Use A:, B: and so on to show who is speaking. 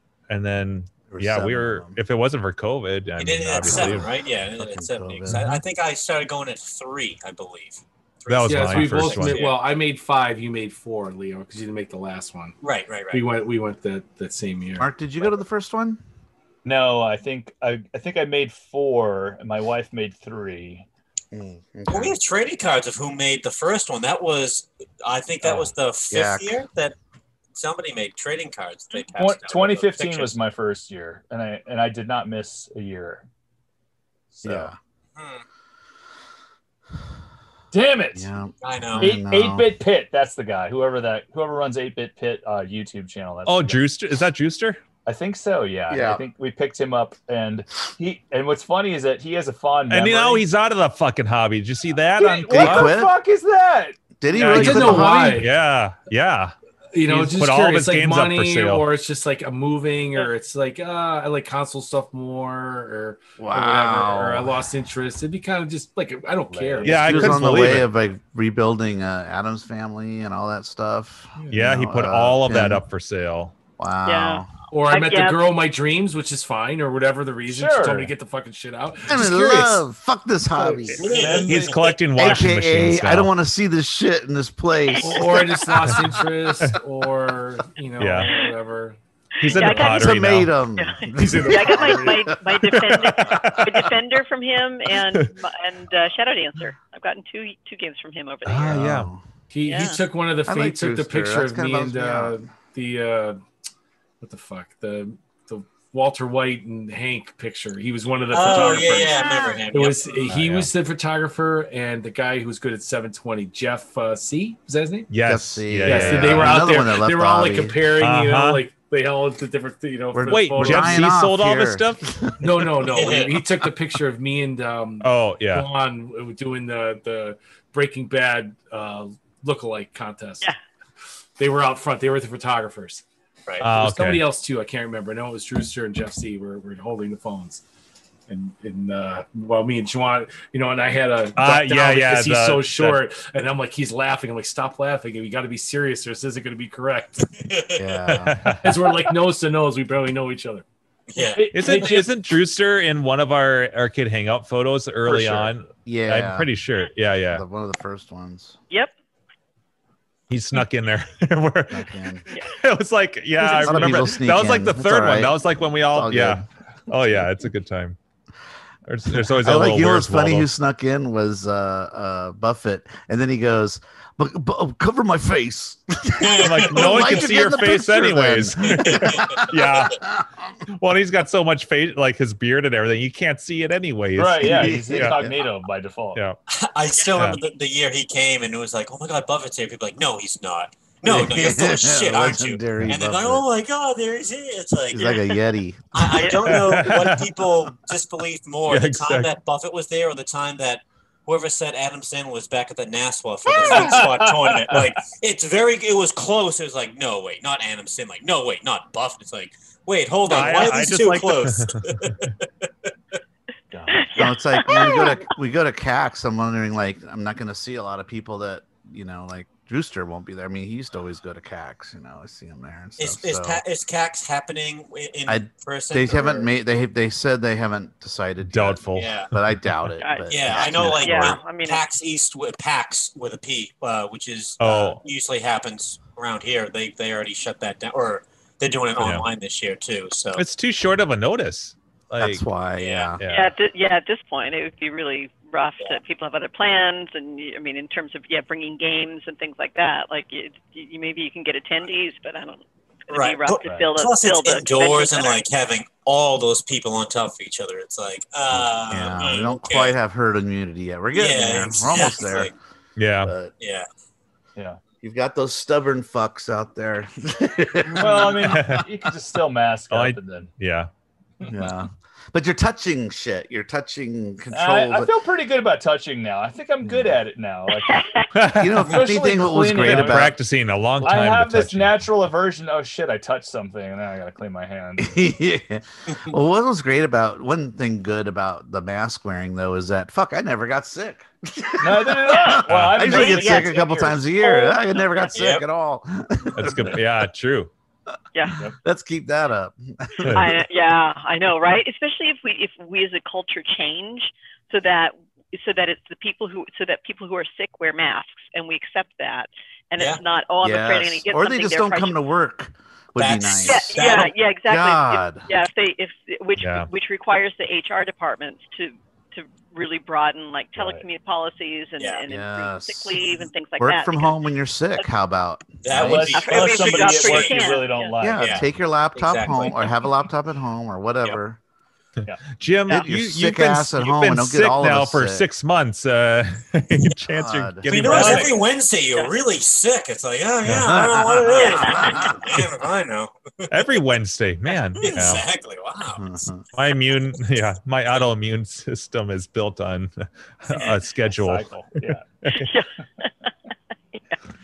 A: and then
B: There were
A: yeah
B: seven
A: we
B: of
A: were
B: them.
A: if it wasn't for covid i
C: You
A: mean
C: did it at
A: obviously
C: seven, right? Yeah, it
B: Fucking
C: at seven.
B: COVID.
C: Because I, I think I started going at three, I believe. Three,
A: That was
D: Yeah,
A: my
D: so we
A: first
D: both
A: one.
D: made, well, I made five. You made four, Leo, because you didn't make the last one.
C: Right, right,
D: We
C: right.
D: went. We went that that same year.
B: Mark, did you go to the first one?
E: No, I think I, I think I made four. And my wife made three.
C: Well, we have trading cards of who made the first one. That was, I think that
E: Oh.
C: was the fifth
B: Yak.
C: year that somebody made trading cards. They passed
E: Twen-
C: out with
E: 2015
C: pictures.
E: was my first year, and I and I did not miss a year. So
B: Yeah.
C: Hmm,
E: damn it.
B: Yeah.
C: I know.
E: Eight
B: I know.
E: eight bit pit. That's the guy. Whoever that whoever runs eight bit pit uh, YouTube channel. That's
A: oh
E: the guy.
A: Drewster is that Drewster?
E: I think so. Yeah.
B: Yeah.
E: I think we picked him up, and he and what's funny is that he has a fond
A: and
E: memory.
A: you know he's out of the fucking hobby did you see that
E: Dude,
A: on
E: what
B: He
E: the
B: quit?
E: fuck is that?
B: Did he
A: Yeah, I
B: really
A: didn't
B: quit the
D: know
B: hobby?
D: why.
A: yeah yeah
D: you know,
A: He's
D: just
A: put all of
D: curious,
A: his
D: like
A: games up for
D: money,
A: sale.
D: or it's just like I'm moving, or it's like uh, I like console stuff more, or, or whatever, or I lost interest. It'd be kind of just like I don't care.
A: yeah i
B: he was
A: couldn't
B: on the
A: believe
B: way
A: it
B: of like rebuilding uh, Adam's family and all that stuff. you
A: yeah he
B: know,
A: put
B: uh,
A: all of that
B: and-
A: up for sale
B: Wow.
F: Yeah.
D: Or
F: I
D: I met
F: guess-
D: the girl of my dreams, which is fine, or whatever the reason. She
E: Sure.
D: told me to get the fucking shit out.
B: I'm
D: Just
B: in
D: curious.
B: love. Fuck this hobby.
A: He's collecting washing
B: AKA,
A: machines.
B: I don't
A: now.
B: want to see this shit in this place.
D: Or, or I just lost interest, or you know,
A: Yeah.
D: whatever.
A: He's into
F: Yeah, I got-
A: pottery now.
B: Tomato.
F: Yeah, I got my, my, my defender my defender from him and my- and uh, Shadow Dancer. I've gotten two two games from him over the years.
B: Oh,
A: Ah, yeah.
D: He
F: Yeah.
D: he took one of the
B: I
D: he
B: like
D: took the
B: Brewster.
D: picture
B: That's
D: of
B: kinda
D: me
B: bums
D: and
B: me
D: uh,
B: out.
D: the uh, what the fuck the the Walter White and Hank picture. He was one of the
C: Oh,
D: photographers.
C: yeah, yeah, I remember him.
D: It
C: yep.
D: was he
A: yeah.
D: was the photographer and the guy who was good at 720, Jeff uh, C. Is that his name?
A: Yes. Yeah,
B: Jesse. Yeah,
D: so
A: yeah, yeah.
D: they were out
B: Another
D: there.
B: one that left
D: They were all like
B: Bobby.
D: comparing, you
A: Uh-huh.
D: know, like they all the different, you know. for
B: We're-
D: the
A: Wait,
D: photos.
A: Jeff
B: dying
A: C
B: off
A: sold all this
B: here.
A: stuff?
D: No, no, no. he, he took the picture of me and um,
A: Oh, yeah.
D: Juan doing the the Breaking Bad uh, lookalike contest.
F: Yeah.
D: They were out front. They were the photographers.
C: Right.
D: There
A: Ah,
D: was somebody
A: okay.
D: else too. I can't remember. I know it was Drewster and Jeff C. Were, were holding the phones, and and uh, well, me and Juan, you know, and I had a duck
A: Ah,
D: down
A: yeah, yeah,
D: because he's
A: the-
D: so
A: the-
D: short, and I'm like, he's laughing. I'm like, stop laughing. We got to be serious, or this isn't going to be correct.
B: Yeah.
D: Because we're like nose to nose. We barely know each other.
C: yeah.
E: It
A: Isn't
E: just-
A: isn't Drewster in one of our arcade hangout photos early
E: sure.
A: on?
B: yeah.
A: I'm pretty sure. Yeah, yeah.
B: The- one of the first ones.
F: Yep.
A: He snuck in there. We're-
B: Back in.
A: it was like, yeah,
B: He's
A: I
B: a- Some
A: remember.
B: people
A: That
B: sneak
A: was like
B: in.
A: the
B: It's
A: third one.
B: alright.
A: That was like when we
B: It's
A: all,
B: all
A: yeah. Oh yeah, it's a good time. There's, there's always
B: I
A: a
B: like
A: little
B: you know what's
A: Where's
B: funny?
A: Oh, Waldo?
B: Who snuck in was uh, uh, Buffett, and then he goes, "But, but oh, cover my face."
A: I'm like, no one
B: Why
A: can
B: did
A: see
B: you
A: your
B: get in the
A: face
B: picture then?
A: anyways. yeah. Well, he's got so much face, like his beard and everything, you can't see it anyways.
E: right. Yeah. He's
B: Yeah.
E: incognito by default.
A: Yeah.
C: I still
A: Yeah.
C: remember the, the year he came and it was like, oh my God, Buffett's here. People are like, no, he's not. No, no, you're full of shit, aren't you?
B: Legendary
C: And then,
B: Buffett.
C: oh my God, there he's here. It's like,
B: He's like a yeti.
C: I, I don't know what people disbelieved more
A: Yeah,
C: the
A: exactly.
C: time that Buffett was there or the time that whoever said Adam Sandler was back at the NASWA for the Sweet Spot tournament. Like it's very, it was close. It was like, no wait, not Adam Sandler. Like, no wait, not Buff. It's like, wait,
E: "Oh,
C: hold on,
A: I-
C: why
A: I
C: are these
A: just
C: two
A: like the-
C: close? Ah.
B: So it's like when we go to we go to CAX. I'm wondering, like, I'm not going to see a lot of people that you know, like Drewster won't be there. I mean, he used to always go to CAX. You know, I see him there and
C: is
B: stuff.
C: is,
B: so.
C: pa- is CAX happening in, in
B: I-
C: person?
B: they
C: or-
B: haven't made they they said they haven't decided. yet,
A: Doubtful.
C: Yeah.
B: but I doubt it.
F: I-
B: but-
C: Yeah, I know. Like
F: Yeah,
C: when
F: I mean, it's-
C: PAX East, with- PAX with a P, uh, which is uh,
A: Oh.
C: usually happens around here. They they already shut that down, or they're doing it
A: Yeah.
C: online this year too. So
A: It's too short of a notice. Like,
B: that's why. Yeah.
F: Yeah, at thi- yeah. At this point, it would be really rough that people have other plans, and y- I mean, in terms of yeah, bringing games and things like that. Like, you, you, maybe you can get attendees, but I don't. It's gonna
C: Right.
F: be rough to
E: Right.
F: build a
C: plus
F: build
C: it's
F: a
C: indoors
F: convention
C: and
F: center.
C: like having all those people on top of each other. It's like uh,
B: Yeah, we don't
C: okay.
B: quite have herd immunity yet. We're getting
C: Yeah,
B: there. We're almost
C: exactly.
B: there.
A: yeah.
B: But
C: Yeah,
B: you've got those stubborn fucks out there.
E: Well, I mean, you could just still mask
A: Oh,
E: up
A: I-
E: and then.
A: Yeah.
B: yeah. But you're touching shit. You're touching controls.
E: I, I feel pretty good about touching now. I think I'm good
B: Yeah.
E: at it now. Like,
B: you know, if
E: Especially
B: anything, what was
E: cleaning
B: great
E: up.
B: about
A: Practicing a long
E: I
A: time.
E: have
A: to
E: this
A: touch it.
E: natural aversion. Oh shit! I touched something, and now I gotta clean my hands.
B: yeah. Well, what was great about one thing good about the mask wearing though is that fuck, I never got sick.
E: No, no, no, no. Well,
B: I
E: I've
B: usually
E: been
B: get sick a couple times a year. I never got sick
C: Yep.
B: at all.
A: That's good. Yeah, true.
B: Let's keep that up.
F: I, yeah, I know, right? Especially if we if we as a culture change so that so that it's the people who so that people who are sick wear masks and we accept that, and
C: Yeah.
F: it's not oh I'm afraid I'm
B: Yes.
F: going to get
B: or
F: something.
B: they just
F: therefore
B: don't
F: I
B: come
F: should-
B: to work would be
C: That's-
B: nice.
F: Yeah, yeah, yeah, exactly.
B: God.
F: If, yeah, if they if which
A: Yeah.
F: which requires the HR departments to to really broaden like telecommu policies and,
C: Yeah.
F: and improve
B: Yes.
F: sick leave and things like
B: work
F: that.
B: from
F: because-
B: home when you're sick. How about?
C: that
B: Right.
C: would be
E: unless,
F: Everybody
E: unless somebody
F: forgot
E: at
F: free
E: work you
F: hands.
E: really don't
F: Yeah.
E: like.
B: yeah,
C: yeah.
B: take your laptop
C: Exactly.
B: home or have a laptop at home or whatever.
A: Jim,
B: Get
A: you,
B: your
A: you've
B: sick
A: been,
B: ass at
A: you've
B: home
A: been
B: and don't get
A: sick
B: all of
A: now
B: us
A: for
B: sick.
A: six months. Uh, any chance you're
B: God.
C: we
A: getting
C: know it's
A: better?
C: every Wednesday you're really sick. It's like oh yeah, I don't know what it is. Damn if I know.
A: every Wednesday, man. You know,
C: Exactly.
B: Mm-hmm.
C: Wow.
A: my immune, yeah, my autoimmune system is built on a schedule.
E: Cycle. Yeah.